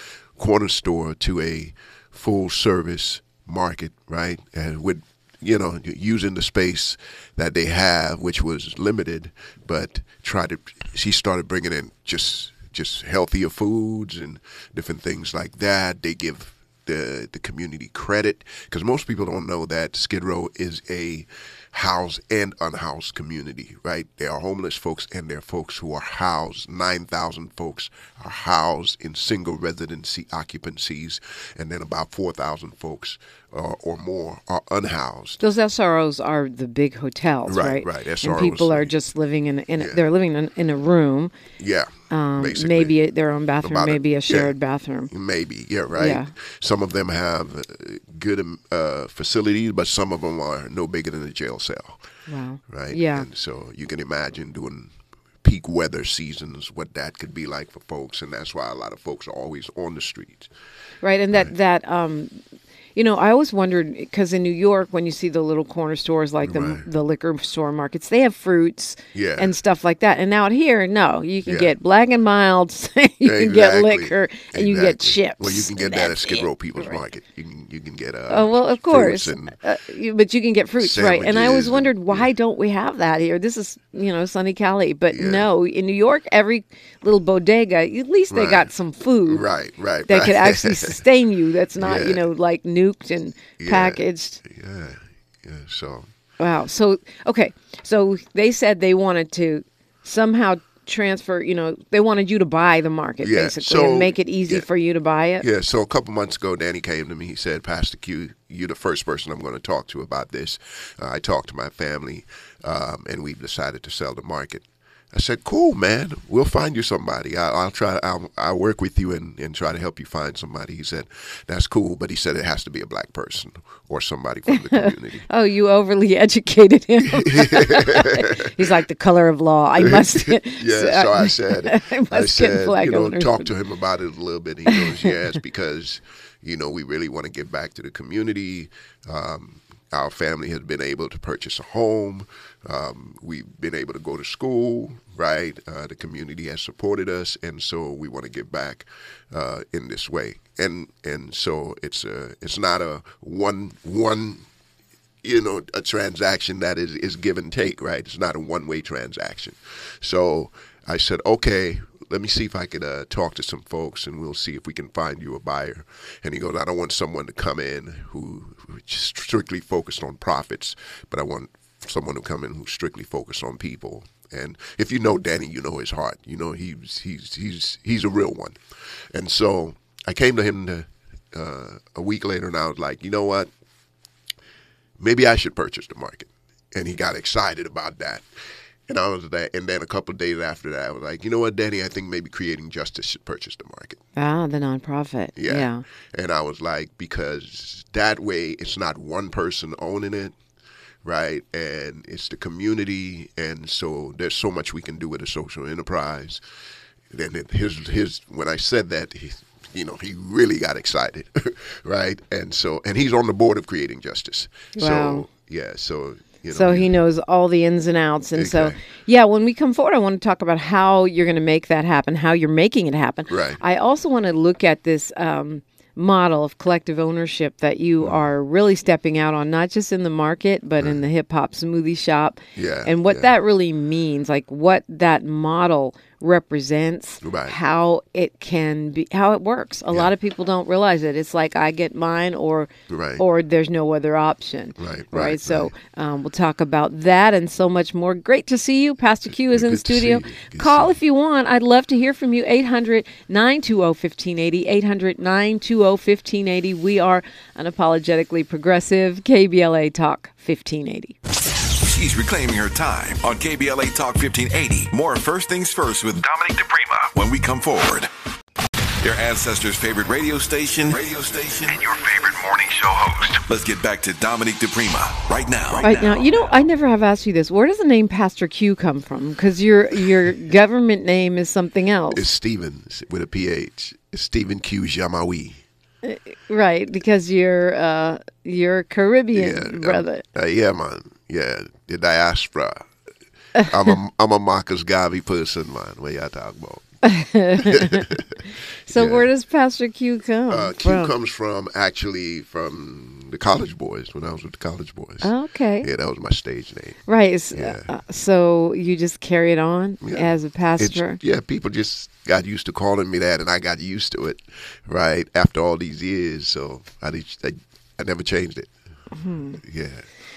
corner store to a full service market, right? And with you know, using the space that they have, which was limited, but try to. She started bringing in just just healthier foods and different things like that. They give the the community credit because most people don't know that Skid Row is a housed and unhoused community, right? There are homeless folks and there are folks who are housed. 9,000 folks are housed in single residency occupancies, and then about 4,000 folks uh, or more are unhoused. Those SROs are the big hotels, right? Right, right, And SROs. people are just living in, in Yeah. they're living in, in a room, Yeah, um, basically. maybe a, their own bathroom, About maybe a yeah. shared bathroom. Maybe, yeah, right. Yeah. Some of them have uh, good um, uh, facilities, but some of them are no bigger than a jail cell, Wow. right? Yeah. And so you can imagine doing peak weather seasons, what that could be like for folks, and that's why a lot of folks are always on the streets. right and that that um You know, I always wondered because in New York, when you see the little corner stores like the Right. the liquor store markets, they have fruits Yeah. and stuff like that. And out here, no, you can Yeah. get black and milds, you can get Exactly. liquor, and you can get chips. Well, you can get that at Skid. Row People's Right. Market. You can you can get uh, Oh well, of course, and uh, but you can get fruits, right? And I always wondered why don't we have that here? This is you know sunny Cali, but Yeah. no, in New York, every little bodega, at least they Right. got some food right, right, that right. could actually sustain you. That's not you know like nuked and Yeah. packaged. yeah, yeah. So Wow. So okay, so they said they wanted to somehow transfer. You know, they wanted you to buy the market Yeah, basically so- and make it easy yeah. for you to buy it. Yeah, so a couple months ago, Danny came to me. He said, Pastor Cue, you're the first person I'm going to talk to about this. Uh, I talked to my family, um, and we've decided to sell the market. I said, cool, man. We'll find you somebody. I, I'll try. I'll, I'll work with you and, and try to help you find somebody. He said, that's cool, but he said it has to be a black person or somebody from the community. Oh, you overly educated him. He's like the color of law. I must. yeah, so I said, I must I get said, you know, owners. talk to him about it a little bit. He goes, yes, because you know we really want to give back to the community. Um, our family has been able to purchase a home. Um, we've been able to go to school. Right, uh, the community has supported us, and so we want to give back uh, in this way. And and so it's a it's not a one one you know a transaction that is is give and take right it's not a one way transaction so i said okay let me see if i could uh, talk to some folks and we'll see if we can find you a buyer and he goes i don't want someone to come in who, who strictly focused on profits but i want someone who come in who's strictly focused on people and if you know danny you know his heart you know he's he's he's he's a real one and so i came to him to, uh, a week later and i was like you know what maybe I should purchase the market. And he got excited about that. And I was that, and then a couple of days after that, I was like, you know what, Danny, I think maybe Creating Justice should purchase the market. ah, the nonprofit. Yeah. yeah. And I was like, because that way it's not one person owning it, right? And it's the community. And so there's so much we can do with a social enterprise. Then it, his, his, when I said that, he, you know, he really got excited, right? And so, and he's on the board of Creating Justice. Wow. So, yeah, so, you know. So he knows all the ins and outs. And so, yeah, when we come forward, I want to talk about how you're going to make that happen, how you're making it happen. Right. I also want to look at this um, model of collective ownership that you are really stepping out on, not just in the market, but in the hip hop smoothie shop. Yeah, And what yeah. that really means, like what that model represents, Right. how it can be, how it works. A lot of people don't realize it. It's like I get mine or, Right. or there's no other option. Right, Right. right, So um, we'll talk about that and so much more. Great to see you. Pastor Cue is in the Good to see studio. you. Good to Call if you want. I'd love to hear from you. 800 920 1580. 800 920 1580. We are unapologetically progressive. KBLA Talk 1580. She's reclaiming her time on KBLA Talk 1580. More First Things First with Dominic DiPrima when we come forward. Your ancestors' favorite radio station, radio station, and your favorite morning show host. Let's get back to Dominic DiPrima right now. All right now, you know, I never have asked you this. Where does the name Pastor Cue come from? Because your your government name is something else, It's Stevens with a PH. It's Stephen Q. Jn-Marie. Right? Because you're uh, you're Caribbean, Yeah, brother. Uh, yeah, man. Yeah, the diaspora. I'm a I'm a Marcus Garvey person, man. What y'all talk about? So yeah. where does Pastor Cue come Uh, Q from? comes from actually from the College Boys when I was with the College Boys. okay. Yeah, that was my stage name. Right. Yeah. Uh, so you just carry it on Yeah. as a It's, pastor. yeah, people just got used to calling me that, and I got used to it, right? After all these years, so I did, I, I never changed it. Hmm. Yeah,